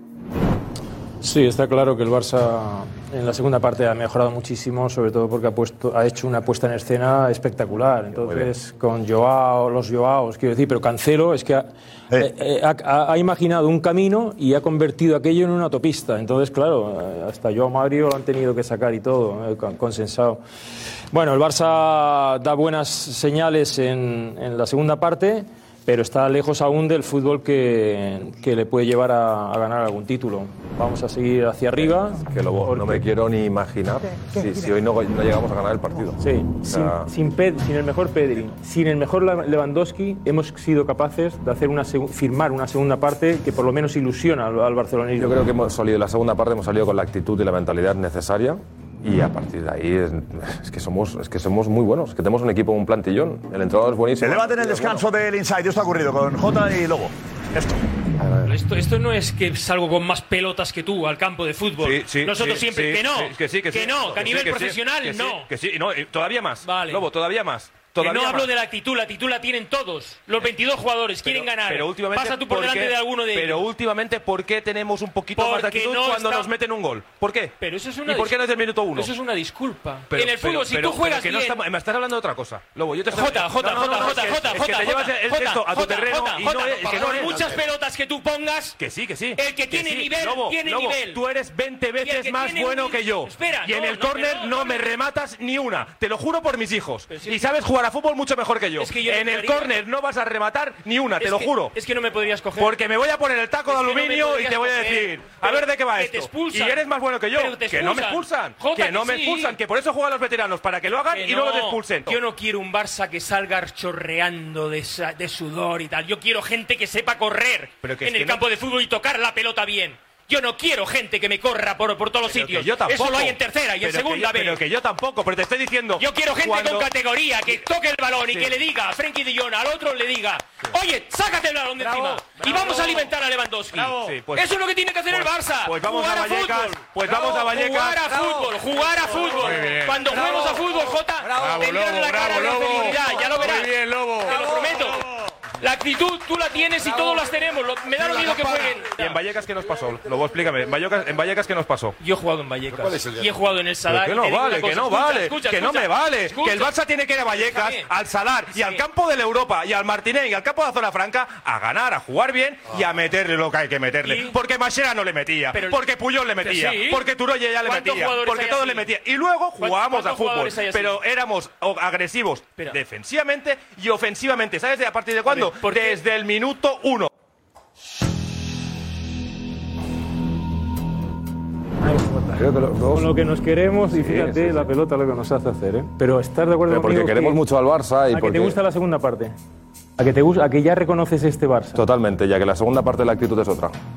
Sí, está claro que el Barça en la segunda parte ha mejorado muchísimo, sobre todo porque ha, puesto, ha hecho una puesta en escena espectacular. Entonces, con Joao, los Joaos, quiero decir, pero Cancelo es que ha, eh, eh, ha- ha imaginado un camino y ha convertido aquello en una autopista. Entonces, claro, eh, hasta Joao Mario lo han tenido que sacar y todo, eh, con- consensado. Bueno, el Barça da buenas señales en, en la segunda parte, pero está lejos aún del fútbol que, que le puede llevar a, a ganar algún título. Vamos a seguir hacia arriba. Que Lobo, no me quiero ni imaginar si, si hoy no, no llegamos a ganar el partido. Sí, O sin, sea, Ah. sin Ped- sin el mejor Pedri, sin el mejor La- Lewandowski, hemos sido capaces de hacer una segu- firmar una segunda parte que por lo menos ilusiona al, al barcelonismo. Yo creo que hemos salido, la segunda parte hemos salido con la actitud y la mentalidad necesaria y a partir de ahí es, es que, somos, es que somos muy buenos, que tenemos un equipo, un plantillón, el entrenador es buenísimo. El debate en el descanso del inside. Esto ha ocurrido con J y Lobo. Esto. Esto, esto no es que salgo con más pelotas que tú al campo de fútbol. Nosotros sí, siempre. sí, que no. sí, que sí, que, sí. no. Que a sí, nivel que sí, profesional, que sí, no. que sí, y no, y todavía más. Lobo, todavía más. Que Todavía no hablo más. Eh, de la actitud, la actitud la tienen todos. Los 22 jugadores quieren ganar. Pero últimamente, Pasa tú por, delante qué- de alguno de Pero ellos. últimamente, ¿por qué tenemos un poquito más de Porque actitud no cuando está- nos meten un gol? ¿Por qué? Pero eso es una ¿Y por qué dis- no es el minuto uno? Eso es una disculpa. Pero- en el fútbol, pero- si pero- tú juegas pero que no bien- está- me estás hablando de otra cosa. Lobo, yo te estoy Jota, Jota, No, no, no, Jota, no, es Jota, que- Jota, es que te llevas el- esto a tu terreno y no es- que no es- muchas pelotas que tú pongas. Que sí, que sí. El que tiene sí, nivel, Lobo, tiene Lobo, nivel. Tú eres 20 Y el que veces más tiene bueno un- que yo. Espera, y en no, el no, córner pero no, me rematas ni una. Te lo juro por mis hijos. Pero si es y que- sabes jugar a fútbol mucho mejor que yo. Es que yo no en el jugaría. córner no vas a rematar ni una, te Es lo que- juro. Es que no me podrías coger. Porque me voy a poner el taco Es de que no me aluminio y podrías te voy a coger. decir, a Pero ver de qué va que te esto. y expulsan. eres más bueno que yo. Pero te Que no me expulsan. expulsan. Jota, que no que me sí. expulsan. Que por eso juegan los veteranos, para que lo hagan Que y no los expulsen. Yo no quiero un Barça que salga chorreando de, sa- de sudor y tal. Yo quiero gente que sepa correr Pero que es en el que no- campo de fútbol y tocar la pelota bien. Yo no quiero gente que me corra por, por todos los Pero que sitios. yo tampoco. Eso lo hay en tercera y en Pero que segunda yo- vez. Pero que yo tampoco, pero te estoy diciendo. Yo quiero gente cuando- con categoría, que toque el balón y Sí. que le diga a Frenkie de Jong, al otro le diga, oye, sácate el balón de Bravo, encima y bravo. vamos a alimentar a Lewandowski. Bravo. Sí, pues- Eso es lo que tiene que hacer el pues- Barça. pues vamos jugar a Vallecas, fútbol. pues vamos a Vallecas. Jugar a Bravo. fútbol, jugar a fútbol. Muy bien. Cuando Bravo. juguemos a fútbol, Jota, Bravo, tendrás Lobo, la cara de bravo, Lobo. felicidad, ya lo Muy verás. bien, Lobo. Te lo prometo. La actitud tú la tienes y todos las tenemos. Lo- Me da lo mismo que jueguen. ¿Y en Vallecas qué nos pasó? Lobo, explícame. ¿En Vallecas, en Vallecas qué nos pasó? Yo he jugado en ¿Cuál Vallecas es el día? y he jugado en el Sadar. Pero que y te no digo vale, una que cosa, no escucha, vale, escucha, que no escucha, me vale, escucha. que el Barça tiene que ir a Vallecas, Escúchame. al Salar y al campo de la Europa y al Martínez y al campo de la zona franca a ganar, a jugar bien y a meterle lo que hay que meterle. ¿Y? Porque Machera no le metía, Pero- porque Puyol le metía, Sí. porque Turoye ya le ¿Cuántos metía, jugadores porque hay todos así? le metían. Y luego jugábamos cuántos a fútbol, jugadores hay así? pero éramos o- agresivos defensivamente y ofensivamente. ¿Sabes de a partir de cuándo? Desde el minuto uno. Creo que Con lo que nos queremos y fíjate la pelota lo que nos hace hacer. ¿eh? Pero estar de acuerdo Pero porque conmigo queremos que- mucho al Barça y a que porque... te gusta la segunda parte. A que te gusta, a que ya reconoces este Barça. Totalmente, ya que la segunda parte de la actitud es otra.